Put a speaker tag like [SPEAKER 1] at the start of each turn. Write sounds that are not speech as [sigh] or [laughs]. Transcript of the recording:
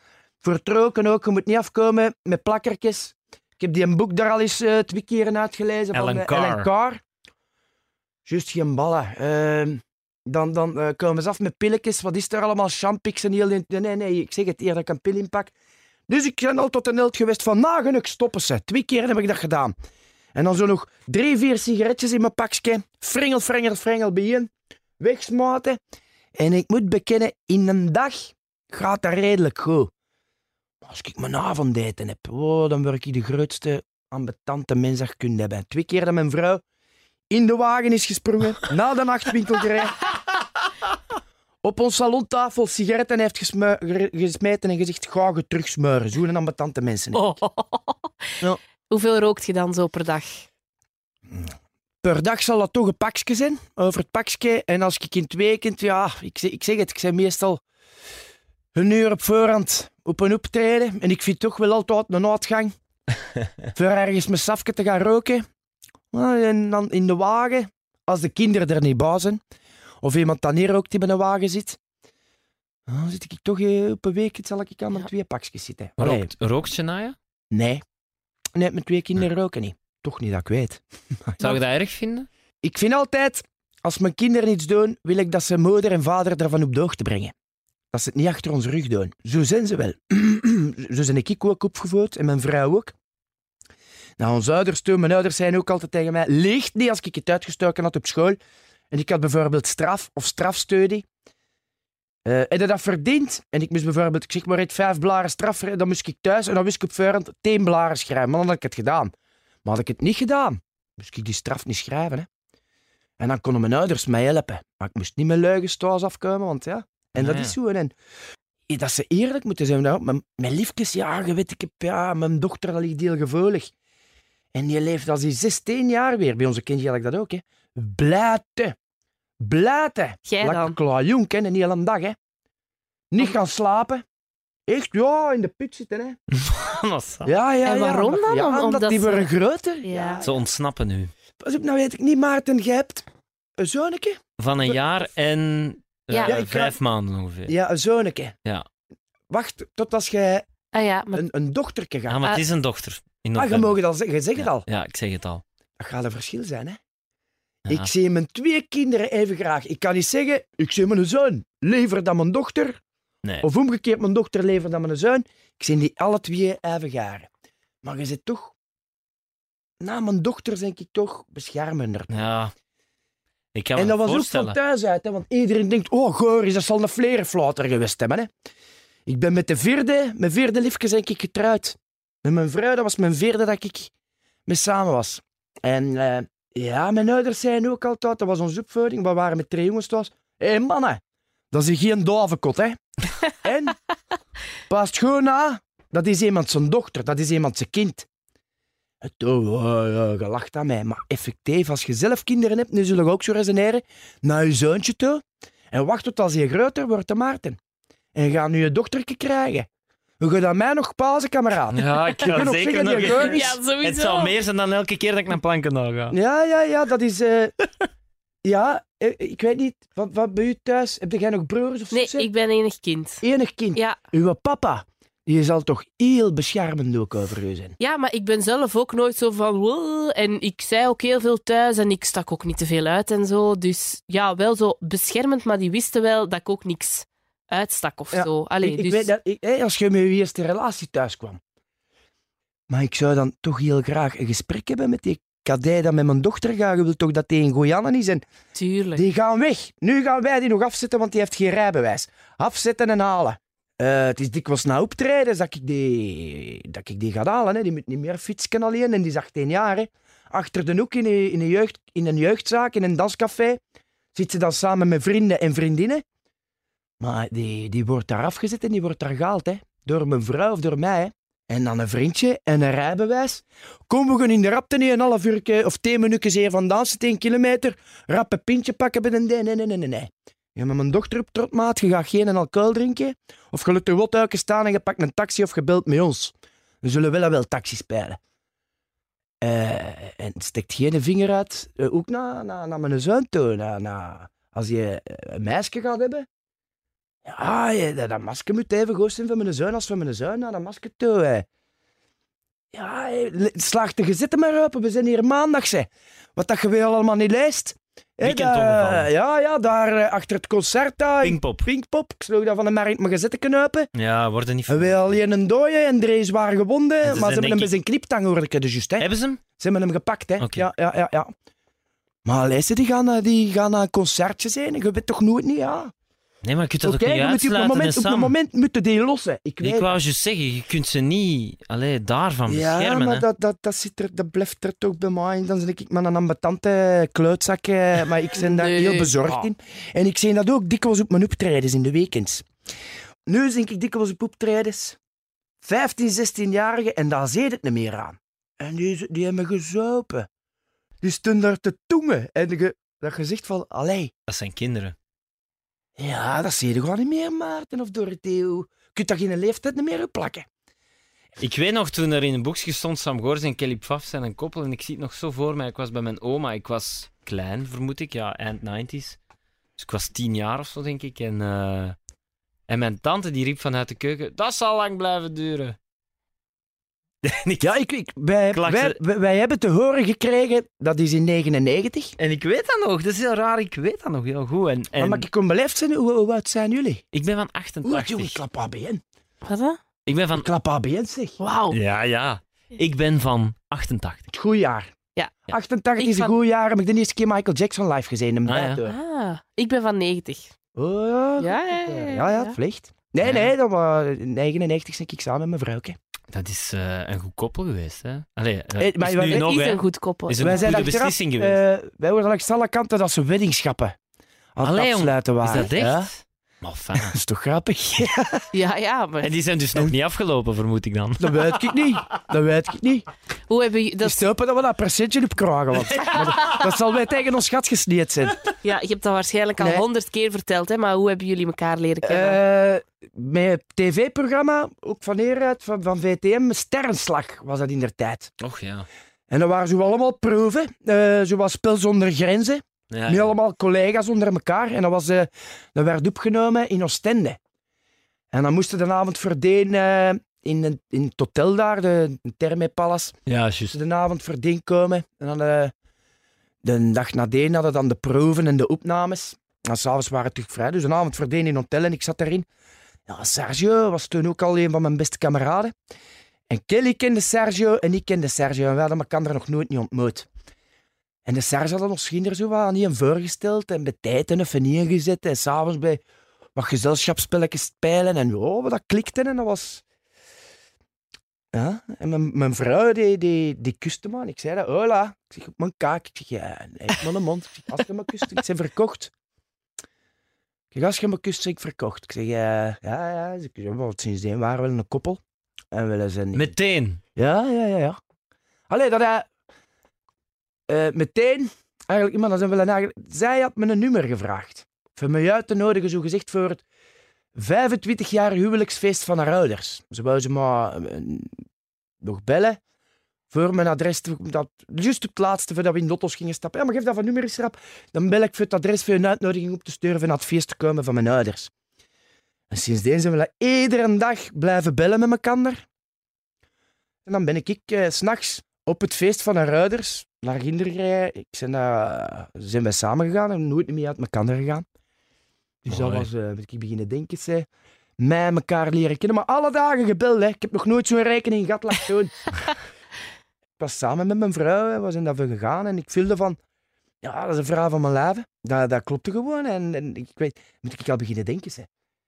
[SPEAKER 1] roken ook, je moet niet afkomen met plakkertjes. Ik heb die een boek daar al eens eh, twee keren uitgelezen van eh,
[SPEAKER 2] Carr.
[SPEAKER 1] Carr. Juist geen ballen. Ehm, Dan, dan eh, komen ze af met pilletjes. Wat is er allemaal? Champix en heel... Nee, nee, nee, ik zeg het eer dat ik een pil inpak. Dus ik ben al tot een held geweest van nagenuk stoppen ze. Twee keer heb ik dat gedaan. En dan zo nog drie, vier sigaretjes in mijn pakje. Frengel, frengel, frengel bijeen. Wegsmaten. En ik moet bekennen, in een dag gaat dat redelijk goed. Als ik mijn avondeten heb, oh, dan word ik de grootste ambetante mens dat je kunt hebben. Twee keer dat mijn vrouw in de wagen is gesprongen, [laughs] na de nachtwinkel gereden. Op ons salontafel sigaretten heeft gesmeten en gezegd, ga je terugsmuren. Zo'n ambetante mensen.
[SPEAKER 3] Oh. [laughs]
[SPEAKER 1] Ja.
[SPEAKER 3] Hoeveel rookt je dan zo per dag?
[SPEAKER 1] Per dag zal dat toch een pakje zijn, over het pakje. En als ik in het weekend, ja, ik zeg, ik zeg het, ik ben meestal een uur op voorhand op een optreden. En ik vind toch wel altijd een uitgang. [laughs] voor ergens mijn safke te gaan roken. Ah, En dan in de wagen, als de kinderen er niet bij zijn. Of iemand dan hier ook die bij een wagen zit. Dan zit ik toch eh, op een week, zal ik aan mijn
[SPEAKER 3] Ja.
[SPEAKER 1] twee pakjes zitten.
[SPEAKER 2] Rookt, rookt Shania?
[SPEAKER 1] nee. Nee, mijn twee kinderen roken niet. Toch niet dat ik weet. [laughs]
[SPEAKER 2] Zou je dat erg vinden?
[SPEAKER 1] Ik vind altijd, als mijn kinderen iets doen, wil ik dat ze moeder en vader ervan op de hoogte brengen. Dat ze het niet achter ons rug doen. Zo zijn ze wel. [clears throat] Zo zijn ik ook opgevoed en mijn vrouw ook. Nou, onze ouders toen, mijn ouders zeiden ook altijd tegen mij, liegt niet als ik het uitgestoken had op school. En ik had bijvoorbeeld straf of strafstudie. Eh heb je dat verdiend? En ik moest bijvoorbeeld, ik zeg maar, het vijf blaren straf, dan moest ik thuis en dan wist ik op voorhand tien blaren schrijven. Maar dan had ik het gedaan. Maar had ik het niet gedaan, moest ik die straf niet schrijven. Hè. En dan konden mijn ouders mij helpen. Maar ik moest niet met leugens thuis afkomen, want ja. En dat
[SPEAKER 2] Ah,
[SPEAKER 1] is zo. En dat ze eerlijk moeten zijn. Nou, mijn, mijn liefjes, ja, je weet, ik heb, ja, mijn dochter ligt heel gevoelig. En die leeft als die 16 jaar weer. Bij onze kindje had ik dat ook, hè. Blijten. Blijten.
[SPEAKER 3] Jij dan?
[SPEAKER 1] klaarjonk, hè, een hele dag, hè. Niet gaan slapen. Echt, ja, in de put zitten, hè. [laughs] Ja, ja,
[SPEAKER 3] En
[SPEAKER 1] ja.
[SPEAKER 3] waarom dan?
[SPEAKER 1] Ja, omdat,
[SPEAKER 3] omdat
[SPEAKER 1] die
[SPEAKER 3] ze-
[SPEAKER 1] worden groter.
[SPEAKER 3] Ja.
[SPEAKER 2] Ze ontsnappen nu.
[SPEAKER 1] Pas op, nou weet ik niet, Maarten, jij hebt een zonneke?
[SPEAKER 2] Van een jaar en
[SPEAKER 3] Ja.
[SPEAKER 1] Ja, ik
[SPEAKER 2] vijf
[SPEAKER 1] ga-
[SPEAKER 2] maanden ongeveer.
[SPEAKER 1] Ja, een zonneke.
[SPEAKER 2] Ja.
[SPEAKER 1] Wacht tot als jij
[SPEAKER 3] Ah ja, maar
[SPEAKER 1] een, een dochterke gaat.
[SPEAKER 2] Ah, maar het is een dochter. In
[SPEAKER 1] Ah, je mag het al zeggen, je zegt het
[SPEAKER 2] ja,
[SPEAKER 1] al.
[SPEAKER 2] Ja, ik zeg het al.
[SPEAKER 1] Dat gaat een verschil zijn, hè?
[SPEAKER 2] Ja.
[SPEAKER 1] Ik zie mijn twee kinderen even graag. Ik kan niet zeggen, ik zie mijn zoon liever dan mijn dochter.
[SPEAKER 2] Nee.
[SPEAKER 1] Of omgekeerd, mijn dochter liever dan mijn zoon. Ik zie die alle twee even garen. Maar je zit toch... Na mijn dochter denk ik toch beschermender.
[SPEAKER 2] Ja. Ik kan me
[SPEAKER 1] En dat was ook van thuis uit, hè, want iedereen denkt, oh Goris, dat zal een vlerenflater geweest hebben. Hè. Ik ben met de vierde, mijn vierde liefje ik getrouwd. Met mijn vrouw, dat was mijn vierde dat ik mee samen was. En eh, ja, mijn ouders zeiden ook altijd, dat was onze opvoeding, we waren met drie jongens thuis. Hé hey, mannen, dat is geen duivenkot, hè. [laughs] en, past gewoon na, dat is iemand zijn dochter, dat is iemand zijn kind. En toen, oh, ja, je lacht aan mij. Maar effectief, als je zelf kinderen hebt, nu zullen we ook zo resoneren, naar je zoontje toe, en wacht tot als hij groter wordt, de Maarten. En ga nu je dochtertje krijgen. We gaan aan mij nog pauze, kameraad.
[SPEAKER 2] Ja, ik
[SPEAKER 1] Je
[SPEAKER 2] ga [laughs]
[SPEAKER 1] nog
[SPEAKER 2] zeker
[SPEAKER 1] zeggen,
[SPEAKER 2] nog...
[SPEAKER 3] ja, sowieso.
[SPEAKER 2] Het zal meer zijn dan elke keer dat ik naar Plankendaal ga.
[SPEAKER 1] Ja, ja, ja, dat is... eh, [laughs] ja, eh, ik weet niet, wat, wat bij u thuis? Heb jij nog broers of
[SPEAKER 3] Nee,
[SPEAKER 1] zussen?
[SPEAKER 3] ik ben enig kind.
[SPEAKER 1] Enig kind.
[SPEAKER 3] Ja.
[SPEAKER 1] Uw papa, die zal toch heel beschermend ook over u zijn.
[SPEAKER 3] ja, maar ik ben zelf ook nooit zo van... "Wow." En ik zei ook heel veel thuis en ik stak ook niet te veel uit en zo. Dus ja, wel zo beschermend, maar die wisten wel dat ik ook niks uitstak of
[SPEAKER 1] Ja,
[SPEAKER 3] zo. Allee,
[SPEAKER 1] ik, ik
[SPEAKER 3] dus...
[SPEAKER 1] weet dat, ik, als je met je eerste relatie thuis kwam. Maar ik zou dan toch heel graag een gesprek hebben met die kadij dat met mijn dochter gaat. Je wilt toch dat die in Goianen is en
[SPEAKER 3] Tuurlijk.
[SPEAKER 1] die gaan weg. Nu gaan wij die nog afzetten, want die heeft geen rijbewijs. Afzetten en halen. Eh, het is dikwijls na optreden dat ik die, dat ik die ga halen. Hè. Die moet niet meer fietsen alleen en die is 18 jaar. Hè. Achter de hoek in een, in, een jeugd, in een jeugdzaak, in een danscafé, zit ze dan samen met vrienden en vriendinnen. Maar die, die wordt daar afgezet en die wordt daar gehaald. Hè. Door mijn vrouw of door mij. En dan een vriendje en een rijbewijs. Kom, we in de rapte niet een half uur of tien minuutjes hier zitten, 10 kilometer. Rap een pintje pakken bij een nee, nee, nee, nee, nee, Je met mijn dochter op trotmaat, je gaat geen alcohol drinken. Of je laat de wotduiken staan en je pakt een taxi of je belt met ons. We zullen wel en wel taxi spelen. Eh, en steekt geen vinger uit, eh, ook naar, naar mijn zoon toe. Naar, als je eh, een meisje gaat hebben, ja, je, dat, masker moet even goed zijn van mijn zoon als van mijn zoon naar dat masker toe. hè. Ja, hè, slaag de gezette maar open, we zijn hier maandag, zeg. Wat dat je weer allemaal niet leest.
[SPEAKER 2] Weekend
[SPEAKER 1] daar-
[SPEAKER 2] opgevallen.
[SPEAKER 1] Ja, ja, daar eh, achter het concert. daar,
[SPEAKER 2] Pinkpop.
[SPEAKER 1] Pinkpop. Ik sloeg dat van de markt maar gezette knopen.
[SPEAKER 2] Ja, worden niet
[SPEAKER 1] wij alleen een dode en drie zwaar gewonden. Maar ze hebben hem met zijn kniptang hoorde ik dus juist. Hè.
[SPEAKER 2] Hebben ze hem?
[SPEAKER 1] Ze hebben hem gepakt, hè.
[SPEAKER 2] Oké.
[SPEAKER 1] Ja, ja, ja, ja. Maar lezen die gaan, eh, die gaan naar een concertje zijn. Je weet toch nooit niet, ja.
[SPEAKER 2] Nee, maar je kunt dat ook niet
[SPEAKER 1] je op moment, op een moment moeten die lossen. Ik weet
[SPEAKER 2] Ik wou juist zeggen, je kunt ze niet allee, daarvan
[SPEAKER 1] Ja,
[SPEAKER 2] beschermen.
[SPEAKER 1] maar
[SPEAKER 2] hè.
[SPEAKER 1] dat, dat, dat, zit er, dat blijft er toch bij mij. Dan zit ik met een ambetante kleutzak, [laughs] maar ik ben daar
[SPEAKER 3] Nee.
[SPEAKER 1] heel bezorgd
[SPEAKER 3] Ah.
[SPEAKER 1] in. En ik zie dat ook dikwijls op mijn optredens in de weekends. Nu denk ik dikwijls op optredens. 15, 16-jarigen en daar zit het niet meer aan. En die, die hebben gezopen. Die stonden daar te tongen. En je, dat gezicht van, allee,
[SPEAKER 2] Dat zijn kinderen.
[SPEAKER 1] Ja, dat zie je gewoon niet meer, Maarten of Dorotheo. Je kunt daar geen leeftijd meer op plakken.
[SPEAKER 2] Ik weet nog toen er in een boekje stond Sam Goors en Kelly Pfaff zijn een koppel. En ik zie het nog zo voor mij. Ik was bij mijn oma. Ik was klein, vermoed ik. Ja, eind 90s. Dus ik was tien jaar of zo, denk ik. En, eh, en mijn tante die riep vanuit de keuken: Dat zal lang blijven duren. [laughs]
[SPEAKER 1] Ja, ik, ik, wij,
[SPEAKER 2] Klak
[SPEAKER 1] wij,
[SPEAKER 2] ze-
[SPEAKER 1] wij, wij hebben te horen gekregen, dat is in 99.
[SPEAKER 2] en ik weet dat nog. Dat is heel raar. Ik weet dat nog heel goed. En, en
[SPEAKER 1] Maar mag ik kom beleefd zijn? Hoe, hoe oud zijn jullie?
[SPEAKER 2] ik ben van
[SPEAKER 1] Oeh,
[SPEAKER 2] 88.
[SPEAKER 1] jongen, ik klap ABN.
[SPEAKER 3] Wat dan?
[SPEAKER 2] Ik ben van...
[SPEAKER 1] Ik klap ABN, zeg.
[SPEAKER 3] Wauw.
[SPEAKER 2] Ja, ja. Ik ben van 88.
[SPEAKER 1] Goed jaar.
[SPEAKER 3] Ja.
[SPEAKER 1] 88
[SPEAKER 3] Ik
[SPEAKER 1] is een goed jaar. Heb ik de eerste keer Michael Jackson live gezien. Hem
[SPEAKER 2] Ah, ja.
[SPEAKER 3] Ah, ik ben van 90.
[SPEAKER 1] Oh, ja.
[SPEAKER 3] Ja, ja, ja,
[SPEAKER 1] ja,
[SPEAKER 3] ja,
[SPEAKER 1] ja,
[SPEAKER 3] ja.
[SPEAKER 1] het vliegt. Nee,
[SPEAKER 2] Ja.
[SPEAKER 1] nee, dat was 99 zit ik samen met mijn vrouwke.
[SPEAKER 2] Dat is eh, een goed koppel geweest, hè? Allee, eh,
[SPEAKER 1] Hey, maar
[SPEAKER 2] is nu nog,
[SPEAKER 3] is een goed koppel.
[SPEAKER 2] Is een
[SPEAKER 1] Wij zijn achteraf,
[SPEAKER 2] beslissing geweest.
[SPEAKER 1] eh, wij hoorden langs alle kanten dat ze weddingschappen aan het afsluiten
[SPEAKER 2] is
[SPEAKER 1] waren.
[SPEAKER 2] dat echt? Maar fijn.
[SPEAKER 1] Dat is toch grappig? [laughs]
[SPEAKER 3] Ja, ja, maar
[SPEAKER 2] En die zijn dus nog niet afgelopen, vermoed ik dan.
[SPEAKER 1] dat weet ik niet. Dat weet ik niet.
[SPEAKER 3] hoe hebben je...
[SPEAKER 1] Dat
[SPEAKER 3] Dat,
[SPEAKER 1] is hopen dat we dat percentje op krijgen. Want dat, dat zal wij tegen ons gat gesneed zijn.
[SPEAKER 3] ja, je hebt dat waarschijnlijk al
[SPEAKER 1] Nee.
[SPEAKER 3] honderd keer verteld, hè, maar hoe hebben jullie elkaar leren kennen?
[SPEAKER 1] Eh met tv-programma, ook van hieruit, van, van VTM, Sterrenslag was dat in der tijd.
[SPEAKER 2] Och ja.
[SPEAKER 1] En dan waren zo allemaal proeven, eh zoals Spel zonder Grenzen,
[SPEAKER 2] ja.
[SPEAKER 1] met allemaal collega's onder elkaar. En dat, was, eh, dat werd opgenomen in Oostende. En dan moesten de avond verdien eh, in, een- in het hotel daar, de Terme Palace,
[SPEAKER 2] Ja, juist.
[SPEAKER 1] de avond verdien komen. En dan eh, de dag nadien hadden dan de proeven en de opnames. En s'avonds waren het terug vrij. Dus een avond verdien in een hotel en ik zat daarin. Ja, Sergio was toen ook al een van mijn beste kameraden. En Kelly kende Sergio en ik kende Sergio. En we hadden elkaar nog nooit niet ontmoet. En de Sergio had ons kinderen zo wat aan die voorgesteld en bij tijd en even neergezet. En s'avonds bij wat gezelschapsspelletjes spelen. En oh, dat klikte en dat was... Ja, en mijn, mijn vrouw die, die, die kuste me. Ik zei dat, hola. Ik zeg op mijn kaak. Ik zeg, ja, nee, op mijn mond. Ik zeg, als je me kust, ik zeg, verkocht. Ik zeg, als je me kust, zeg ik verkocht. Ik zeg, ja, ja. Dus ik zeg, want sindsdien waren we een koppel. En we zijn...
[SPEAKER 2] Meteen.
[SPEAKER 1] Ja, ja, ja, ja. Allee, dat hij... eh, meteen... Eigenlijk, iemand, een eigen- Zij had me een nummer gevraagd. Voor mij uit te nodigen, zo gezegd, voor het 25 jaar huwelijksfeest van haar ouders. Ze wou ze maar eh, nog bellen voor mijn adres. Dat, juist op het laatste, voordat we in Lottos gingen stappen. Ja, maar geef dat van nummer eens rap. Dan bel ik voor het adres voor een uitnodiging op te sturen naar het feest te komen van mijn ouders. En sindsdien zijn we iedere dag blijven bellen met elkaar. En dan ben ik, ik eh, s'nachts op het feest van haar ouders naar gereden. Ik zijn, daar zijn wij samen gegaan en nooit meer uit elkaar gegaan. Dus dat
[SPEAKER 2] Mooi.
[SPEAKER 1] was, eh moet ik beginnen denken, zei, mij elkaar leren kennen. Maar alle dagen gebeld, hè. Ik heb nog nooit zo'n rekening gehad, laat doen. [laughs] ik was samen met mijn vrouw, hè. we zijn daarvoor gegaan en ik voelde van, ja, dat is een vrouw van mijn leven. Dat, dat klopte gewoon. En, en ik weet, moet ik al beginnen denken, zei.